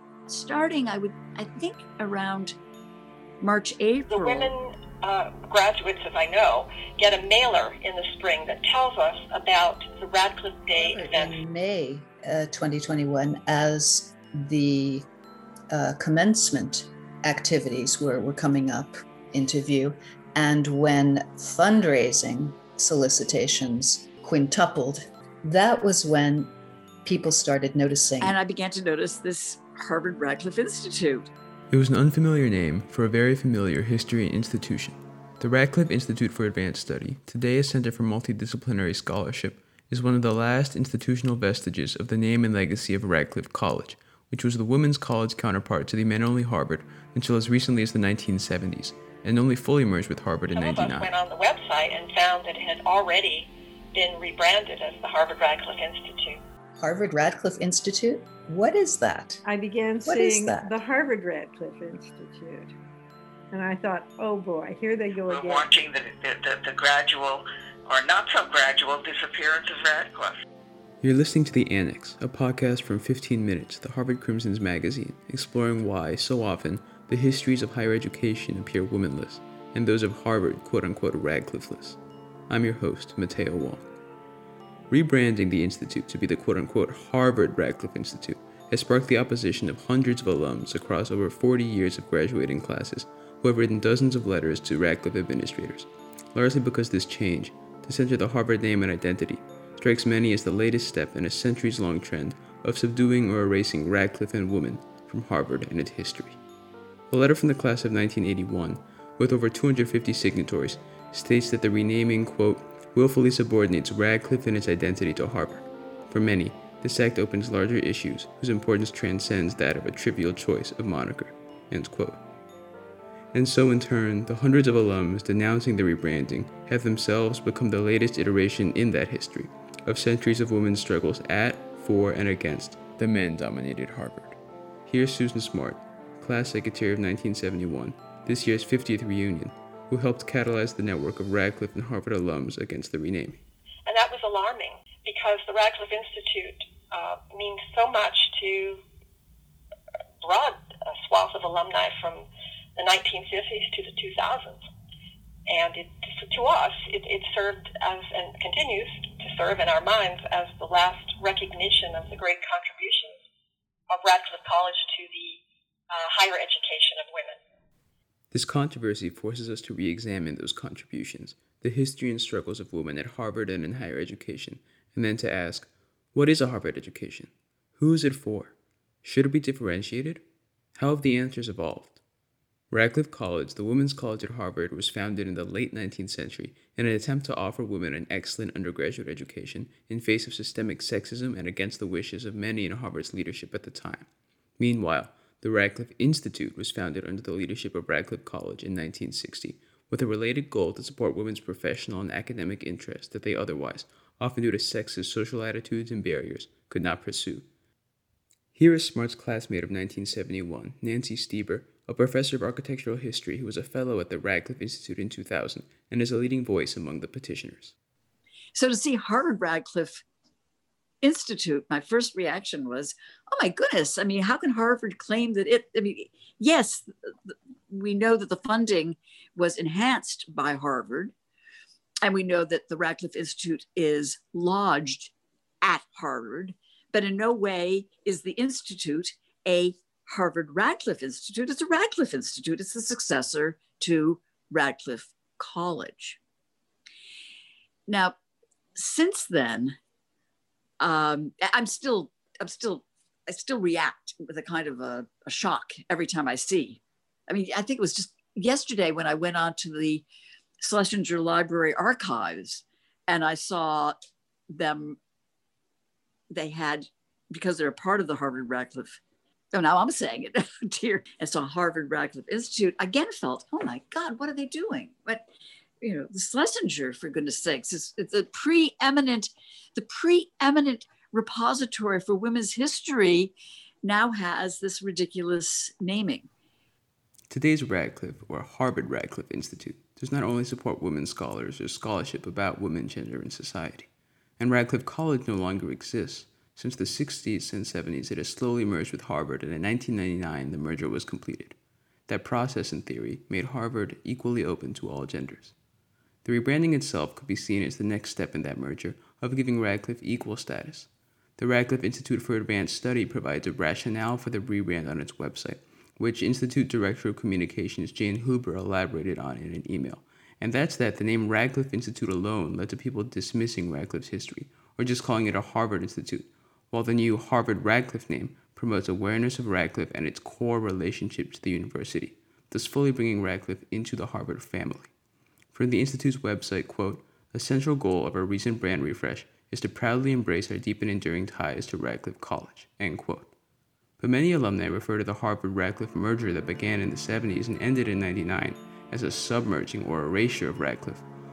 Starting, I would, I think, around March, April. The women uh, graduates, as I know, get a mailer in the spring that tells us about the Radcliffe Day event. In May uh, 2021, as the uh, commencement activities were, were coming up into view. And when fundraising solicitations quintupled, that was when people started noticing. And I began to notice this Harvard Radcliffe Institute. It was an unfamiliar name for a very familiar history and institution. The Radcliffe Institute for Advanced Study, today a center for multidisciplinary scholarship, is one of the last institutional vestiges of the name and legacy of Radcliffe College, which was the women's college counterpart to the men only Harvard until as recently as the 1970s, and only fully merged with Harvard in Some 99. Of us went on the website and found that it had already been rebranded as the Harvard Radcliffe Institute. Harvard Radcliffe Institute? What is that? I began What is seeing the Harvard Radcliffe Institute. And I thought, oh boy, here they go We're again. watching the, the, the, the gradual or not so gradual disappearance of Radcliffe. You're listening to The Annex, a podcast from 15 Minutes, the Harvard Crimson's magazine, exploring why, so often, the histories of higher education appear womanless, and those of Harvard, quote unquote, Radcliffeless. I'm your host, Matteo Wong. Rebranding the Institute to be the quote unquote Harvard Radcliffe Institute has sparked the opposition of hundreds of alums across over 40 years of graduating classes who have written dozens of letters to Radcliffe administrators, largely because this change, to center the Harvard name and identity, strikes many as the latest step in a centuries long trend of subduing or erasing Radcliffe and women from Harvard and its history. A letter from the class of 1981, with over 250 signatories, states that the renaming, quote, willfully subordinates Radcliffe and its identity to Harvard. For many, this act opens larger issues whose importance transcends that of a trivial choice of moniker, end quote. And so, in turn, the hundreds of alums denouncing the rebranding have themselves become the latest iteration in that history of centuries of women's struggles at, for, and against the men dominated Harvard. Here's Susan Smart, class secretary of 1971, this year's 50th reunion, who helped catalyze the network of Radcliffe and Harvard alums against the renaming. And that was alarming because the Radcliffe Institute uh, means so much to broad uh, swaths of alumni from the 1950s to the 2000s. And it, to us, it, it served as and continues to serve in our minds as the last recognition of the great contributions of Radcliffe College to the uh, higher education of women. This controversy forces us to re examine those contributions, the history and struggles of women at Harvard and in higher education, and then to ask what is a Harvard education? Who is it for? Should it be differentiated? How have the answers evolved? Radcliffe College, the women's college at Harvard, was founded in the late 19th century in an attempt to offer women an excellent undergraduate education in face of systemic sexism and against the wishes of many in Harvard's leadership at the time. Meanwhile, the Radcliffe Institute was founded under the leadership of Radcliffe College in 1960, with a related goal to support women's professional and academic interests that they otherwise, often due to sexist social attitudes and barriers, could not pursue. Here is Smart's classmate of 1971, Nancy Stieber, a professor of architectural history who was a fellow at the Radcliffe Institute in 2000 and is a leading voice among the petitioners. So to see Harvard Radcliffe Institute, my first reaction was, oh my goodness. I mean, how can Harvard claim that it? I mean, yes, we know that the funding was enhanced by Harvard, and we know that the Radcliffe Institute is lodged at Harvard, but in no way is the Institute a Harvard Radcliffe Institute. It's a Radcliffe Institute, it's the successor to Radcliffe College. Now, since then, um, I'm still, I'm still, I still react with a kind of a, a shock every time I see. I mean, I think it was just yesterday when I went on to the Schlesinger Library archives and I saw them, they had, because they're a part of the Harvard Radcliffe, oh, now I'm saying it, dear, and saw Harvard Radcliffe Institute, again felt, oh my God, what are they doing? But, you know, the Schlesinger, for goodness sakes, is a preeminent, the preeminent repository for women's history now has this ridiculous naming. Today's Radcliffe, or Harvard Radcliffe Institute, does not only support women scholars or scholarship about women, gender, and society, and Radcliffe College no longer exists. Since the 60s and 70s, it has slowly merged with Harvard, and in 1999, the merger was completed. That process, in theory, made Harvard equally open to all genders. The rebranding itself could be seen as the next step in that merger of giving Radcliffe equal status. The Radcliffe Institute for Advanced Study provides a rationale for the rebrand on its website, which Institute Director of Communications Jane Huber elaborated on in an email. And that's that the name Radcliffe Institute alone led to people dismissing Radcliffe's history, or just calling it a Harvard Institute, while the new Harvard Radcliffe name promotes awareness of Radcliffe and its core relationship to the university, thus fully bringing Radcliffe into the Harvard family. From the Institute's website, quote, a central goal of our recent brand refresh is to proudly embrace our deep and enduring ties to Radcliffe College, end quote. But many alumni refer to the Harvard Radcliffe merger that began in the 70s and ended in 99 as a submerging or erasure of Radcliffe,